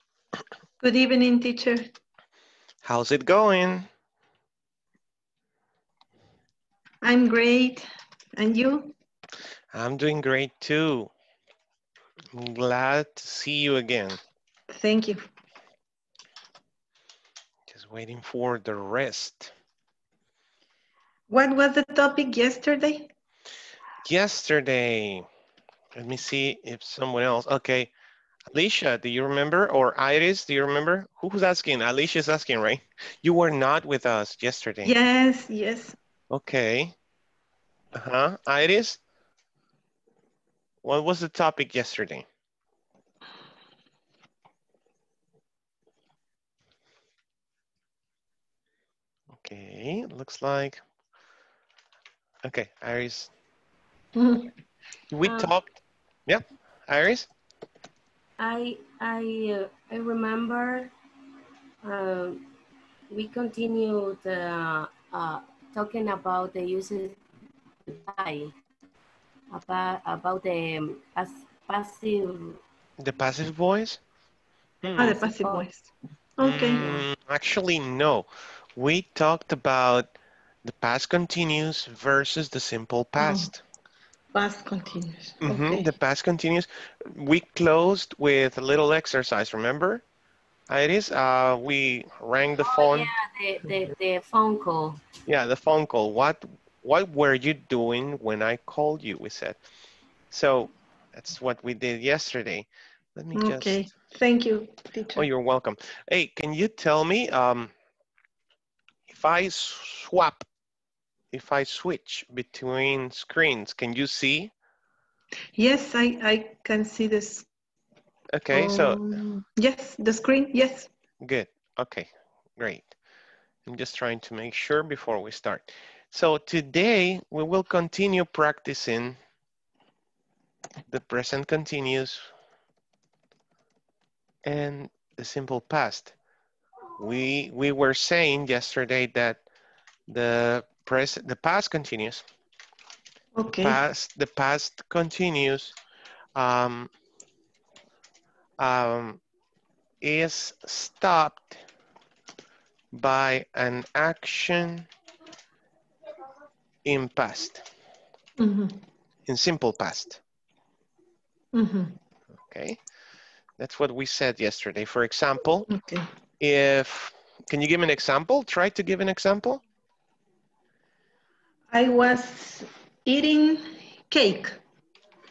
Good evening, teacher. How's it going? I'm great. And you? I'm doing great too. I'm glad to see you again. Thank you. Just waiting for the rest. What was the topic yesterday? Yesterday, let me see if someone else, okay. Alicia, do you remember? Or Iris, do you remember? Who was asking? Alicia's asking, right? You were not with us yesterday. Yes, yes. Okay. Uh-huh. Iris? What was the topic yesterday? Okay, looks like. Okay, Iris. Mhm. We Um, talked. Yep, Iris. I I uh, I remember uh, we continued uh, uh, talking about the uses I about about the um, pas, passive. The passive voice. Hmm. Ah, the passive voice. Okay. Mm, actually, no. We talked about the past continuous versus the simple past. Past continuous. Mhm, Oh, Okay. The past continuous. We closed with a little exercise, remember? Iris, uh, we rang the phone. Yeah, the, the the phone call. Yeah, the phone call. What what were you doing when I called you? We said. So that's what we did yesterday. Let me just. Okay. Thank you, teacher. Oh, you're welcome. Hey, can you tell me um, if I swap, if I switch between screens, can you see? Yes, I, I can see this. Okay, so Um, yes, the screen. Yes. good. Okay, great. I'm just trying to make sure before we start. So today we will continue practicing the present continuous and the simple past. We we were saying yesterday that the the past continuous Okay. past the past continuous um, um, is stopped by an action in past. Mhm, in simple past. Mhm. okay. That's what we said yesterday. For example Okay. if can you give an example? Try to give an example I was eating cake.